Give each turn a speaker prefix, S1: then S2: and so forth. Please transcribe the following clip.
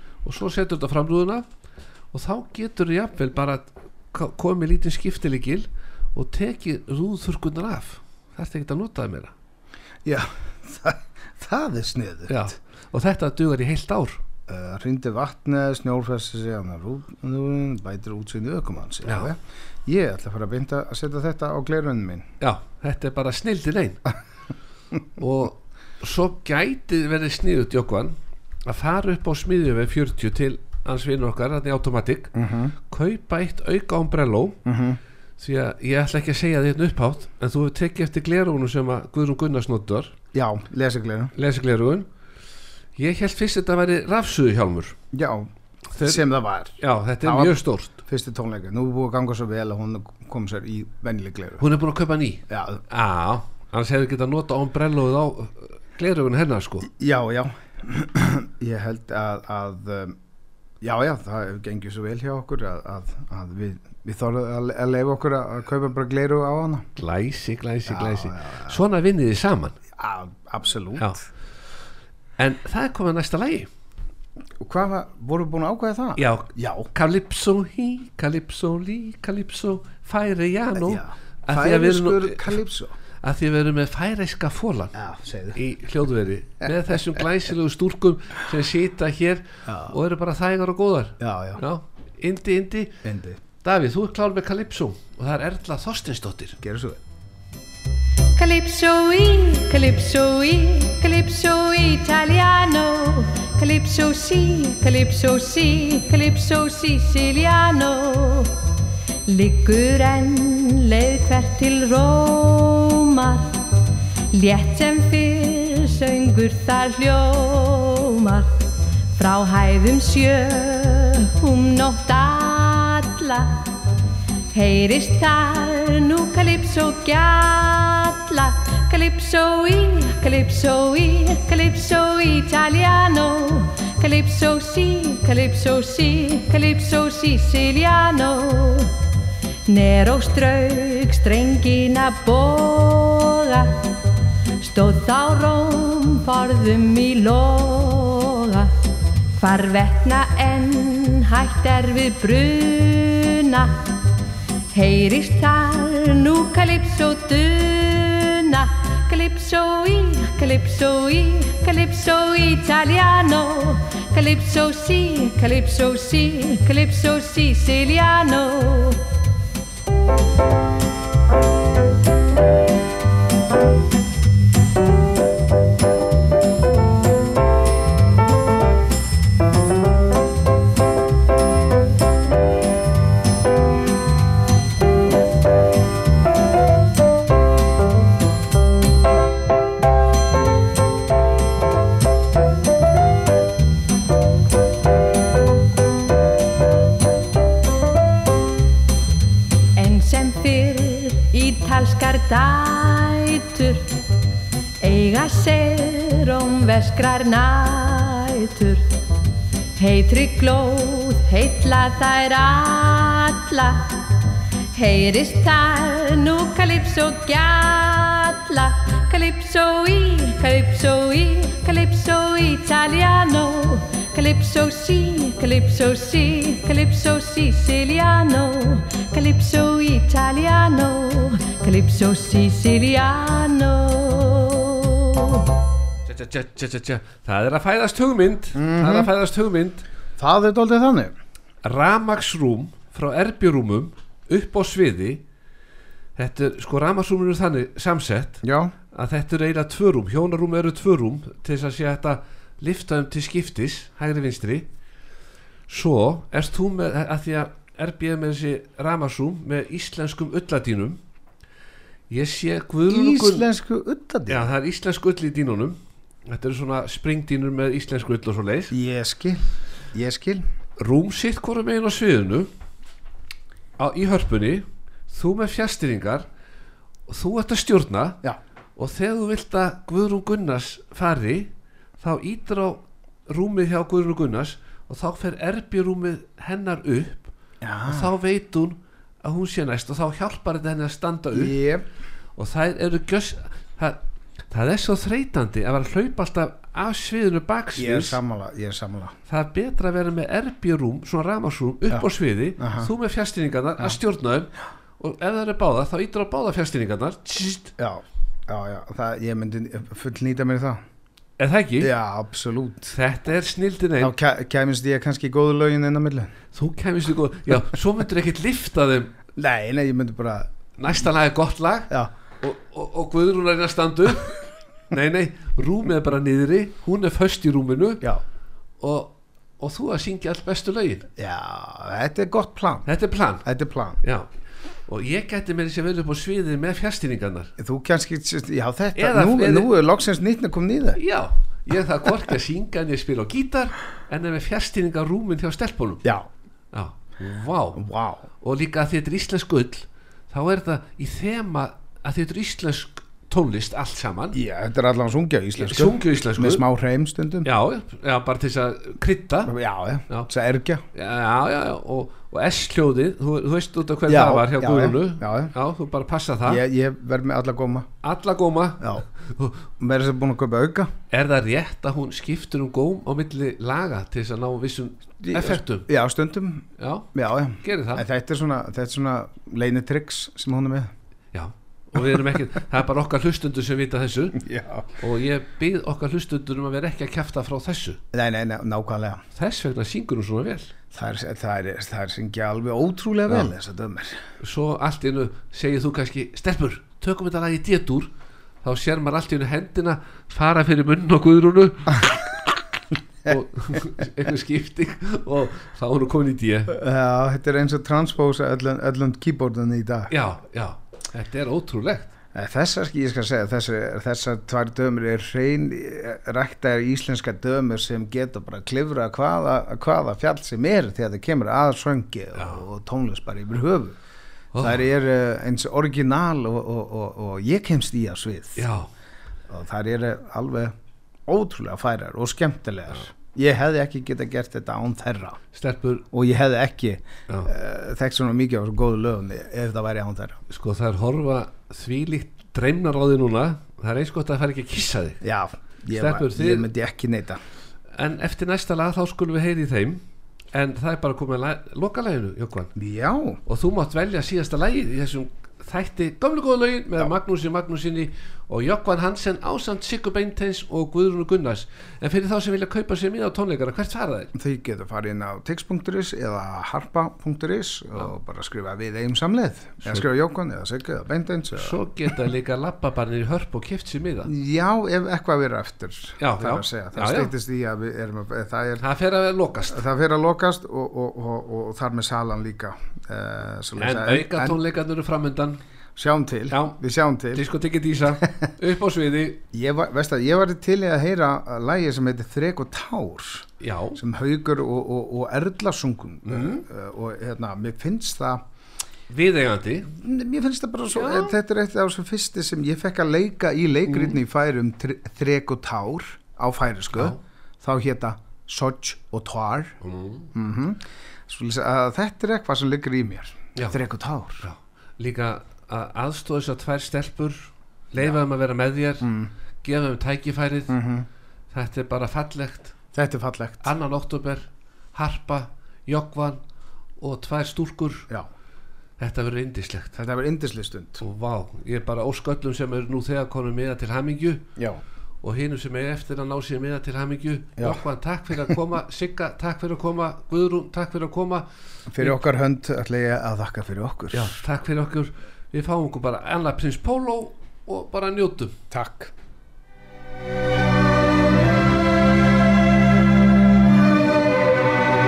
S1: og svo setur þetta á framrúðuna og þá getur þú jafnvel bara k- komið lítinn skiptilegil og tekið rúðþurkunar af þetta er ekkert að nota það meira
S2: já, það, það er sniður
S1: já. og þetta dugar í heilt ár
S2: uh, hrindi vatni, snjórfesti sig hann rúðnúin, bætir útsýndu ökumann
S1: Já.
S2: ég ætla að fara að bynda að setja þetta á glerunum minn
S1: já, þetta er bara snildin einn og svo gæti verið sniðut Jókvan að fara upp á smiðju við 40 til hans vinnur okkar, þannig automatic kaupa eitt auka ombrello Mhm. því að ég ætla ekki að segja þetta upphátt en þú hefur tekið eftir glerunum sem að Guðrún Gunnars notar
S2: já, lesigleru
S1: lesiglerugun ég held fyrst þetta væri rafsuðuhjálmur
S2: já,
S1: Þeir,
S2: sem það var
S1: já, þetta er
S2: Það var-
S1: mjög stórt
S2: fyrsti tónleika, nú er búið að ganga svo vel að hún kom sér í vennileg gleru
S1: hún er búin að kaupa ný
S2: já,
S1: já, annars hefur getað nota ombrelloð á glerugun hennar sko
S2: já, já ég held að, að um, Já, já, það gengur svo vel hjá okkur að, að, að við, við þorðum að, að leifa okkur að, að kaupa bara gleiru á hana.
S1: Glæsi, glæsi,
S2: Já,
S1: glæsi
S2: já, já.
S1: Svona vinnið þið saman
S2: A, absolutt.
S1: Já. En það er komið að næsta lagi
S2: Og hvað var, voru búin að ákvæða það?
S1: Já,
S2: Já.
S1: Calypso hí, Calypso lí, Calypso Færejano
S2: Já.
S1: að því að við erum
S2: Færiskur
S1: nú-
S2: Kalypso.
S1: að því að við erum með færeiska fólan
S2: Já, segðu.
S1: í hljóðveri með þessum glæsilegu stúrkum sem sita hér
S2: Já.
S1: og eru bara þægar og góðar
S2: Já, já.
S1: Já, Indi, Indi
S2: Endi,
S1: Davíð, þú er klár með Calypso og það er Erla Þorstinsdóttir
S2: gerðu svo vel.
S3: Calypso E, Calypso E, Calypso Italiano, Calypso C, Calypso C, Calypso Siciliano. Liggur enn leið hvert til Rómar, létt sem fyrr söngur þar hljómar. Frá hæðum sjö um nótt alla, Heyrist þar nú Calypso gjalla Calypso í, Calypso í, Calypso italiano Calypso sí, Calypso sí, Calypso siciliano Nero strauk strengina boga Stóð þá róm forðum í loga Hvarvetna enn hætt er við bruna Heyrist þar nú Calypso duna Calypso í, Calypso í, Calypso italiano Calypso sí, Calypso sí, Calypso siciliano En sem fyrir ítalskar dætur Eiga sér um veskrar nætur Heitri glóð, heitla þær alla Heyrist þar nú Calypso gjalla Calypso í, Calypso í, Calypso italiano Calypso sí, Calypso sí, Calypso siciliano Calypso italiano, Calypso siciliano
S1: Tja, tja, tja, tja, tja, tja. Það er að fæðast hugmynd Það er að fæðast hugmynd
S2: Það er doldið þannig.
S1: Ramagsrúm frá erbjörúmum upp á sviði Þetta er, sko, ramagsrúmur er þannig samsett
S2: Já,
S1: að þetta eru eiginlega tvö rúm, hjónarúm eru tvö rúm til þess að sé hægt að lifta um til skiptis, hægri vinstri svo erst þú með að því að erbjöð með þessi ramasrúm með íslenskum ulladínum ég sé Guðrún og Gunn-
S2: íslensku ullandi.
S1: já það er íslensk ull í dínunum þetta eru svona springdínur með íslensku ull og svo leið
S2: Ég skil, ég skil.
S1: rúm sitt hvora megin á sviðinu á, í hörpunni þú með fjastýringar og þú ert að stjórna
S2: Já,
S1: og þegar þú vilt að Guðrún Gunnars fari þá ítir á rúmið hjá Guðrún Gunnars og þá fer erbjörúmið hennar upp og þá veit hún að hún sé næst og þá hjálpar þetta henni að standa upp
S2: ég,
S1: og það eru gjöss það, það er svo þreytandi að vera að hlaupa alltaf af sviðinu
S2: ég er
S1: baksviðs
S2: sammála, ég er sammála.
S1: það er betra að vera með erbjörúm svona ramarsrúm upp á sviði
S2: Aha.
S1: þú með fjastýringarnar að stjórna þeim og ef það eru báða þá ítir á báða fjastýringarnar Tssst,
S2: Já, já, já, það, ég myndi fullnýta mér það.
S1: er það ekki?
S2: Já, absolutt.
S1: Þetta er snildin einn
S2: Þá kæ- kæmist ég kannski í góðu lögin inn á milli.
S1: Þú kemist í góð Já, svo myndur ekkert lifta þeim
S2: Nei, nei, ég myndi bara,
S1: Næsta lag er gott lag
S2: já,
S1: Og, og, og Guðrún er hérna að standu Nei, nei, rúmið er bara niðri Hún er föst í rúminu
S2: já,
S1: og, og þú að syngja all bestu lögin
S2: já, þetta er gott plan.
S1: Þetta er plan
S2: Þetta er plan.
S1: Já Og ég gæti með þessi vel upp á sviðið með fjastýringarnar
S2: Þú kannski, já, þetta,
S1: Eða-
S2: nú,
S1: eða-
S2: nú er loksins nýttna komið nýða.
S1: Já, ég það hvorki að syngja en ég spila á gítar En er með fjastýringar rúmin hjá stelpunum
S2: Já,
S1: Já, vá
S2: vá,
S1: og líka að þetta er íslensk gull þá er það í þema að þetta er íslensk tónlist allt saman
S2: Já, þetta er allan sungja í íslensku
S1: Sungja í íslensku.
S2: Með smá hreim stundum
S1: já, já, bara til þess að krydda
S2: já,
S1: Já.
S2: þess að ergja
S1: já, já, já, og, og S-hljóðið þú, þú veist út af hvernig
S2: Já,
S1: það var hjá
S2: já, já,
S1: Guðrúnu
S2: já, já.
S1: þú bara passa það
S2: Ég, ég verð með alla góma
S1: alla góma,
S2: Já Mér er þess að búin að kaupa auka
S1: er það rétt að hún skiptur um góm á milli laga til þess að ná vissum effektum
S2: Já, stundum
S1: já,
S2: Já, já
S1: gerir það
S2: En þetta er svona, þetta er svona leinitryggs sem hún er með
S1: já, og við erum ekki, það er bara okkar hlustundur sem vita þessu
S2: Já
S1: og ég bygg okkar hlustundur um að vera ekki að kæfta frá þessu
S2: Nei, nei, nei nákvæmlega
S1: þess vegna syngur hún svona vel
S2: Það er, það er, það er syngja alveg ótrúlega vel þess að dömur
S1: svo allt í hennu segir þú kannski stelpur, tökum þetta lag í détur þá sér maður allt í hennu hendina fara fyrir munn og guðrúnu og einhver skipting og þá er hún komin í dí
S2: Já, þetta er eins og transpósa öllum, öllum keyboardunni í dag
S1: já, já, þetta er ótrúlegt
S2: Nei, Þessar, ég skal segja, þessar, þessar tvær dömur er hrein eh, ræktaðar íslenska dömur sem geta bara klifra hvaða, hvaða fjall sem er þegar það kemur að söngi og, og tónlist bara yfir höfu.
S1: Ó.
S2: Þær er eins orginal og, og, og, og ég kemst í að svið
S1: já,
S2: og þær eru alveg ótrúlega færar og skemmtilegar. Ég hefði ekki geta gert þetta án þeirra
S1: stelpur
S2: og ég hefði ekki
S1: Já.
S2: uh, þekkt svona mikið á svo góðu lögum ef það væri án þeirra.
S1: sko það er horfa þvílíkt dreimnar á því núna það er eins gott að það fær ekki að kissa þig
S2: Já, ég,
S1: Stelpur,
S2: var, ég
S1: þið-
S2: myndi ekki neyta.
S1: en eftir næsta lag þá skulum við heyri í þeim en það er bara komið að la- lokalæginu Jókvan
S2: Já,
S1: og þú mátt velja síðasta lagið í þessum þætti gamlu góða lögin með Magnúsi Magnúsinni og Jokkvan Hansen ásand Sigur Beinteins og Guðrúnu Gunnars en fyrir þá sem vilja kaupa sér mín á tónleikara hvert fara þeir?
S2: Þau getur farið inn á tix.is eða harpa.is og bara skrifa við eigum samleið eða skrifa Jókon eða Siggi eða Bendins eða...
S1: Svo geta líka labbabarnir í hörp og kift sér miða
S2: Já, ef eitthvað við erum eftir
S1: Já,
S2: það, er
S1: já.
S2: að segja, það
S1: Já, já.
S2: steytist í að við erum að, það, er,
S1: Það fer að vera lokast
S2: það fyrir að lokast og, og, og, og, þar með salan líka uh,
S1: en auka tónleikarnir eru framundan
S2: sjáum til,
S1: Já.
S2: við sjáum til
S1: diskotekki dísa upp á sviði
S2: ég var, veist að ég var til í að heyra lægi sem heitir Þrek og Tár
S1: Já,
S2: sem haugur og, og, og erlasungum
S1: Mhm.
S2: mm. og hérna, mér finnst það
S1: viðeigandi
S2: Mér finnst það bara svo, eh, þetta er eitt af þessum fyrsti sem ég fekk að leika í leikritni í færum Tre- Þrek og Tár á færisku, þá hétta Soj og Tár mm. Mm Þetta er eitthvað sem liggur í mér,
S1: Já.
S2: Þrek og Tár
S1: Já. Líka að aðstóða þess að tvær stelpur leifa um að vera með þér gefa um tækifærið þetta er bara fallegt
S2: Þetta er fallegt
S1: annan oktober harpa, joggvan og tvær stúlkur
S2: Já.
S1: þetta verður indislegt
S2: Þetta er indislistund
S1: og vá, ég er bara ósköllum sem eru nú þegar konum miða til hamingju
S2: Já.
S1: og hinum sem er eftir að ná sér miða til hamingju
S2: Já.
S1: joggvan, takk fyrir að koma Sigga, takk fyrir að koma Guðrún, takk fyrir að koma
S2: Fyrir okkar hönd ætla ég að þakka fyrir okkur
S1: Já, takk fyrir okkur við fáum okkur bara annað prins Póló og bara njótum
S2: Takk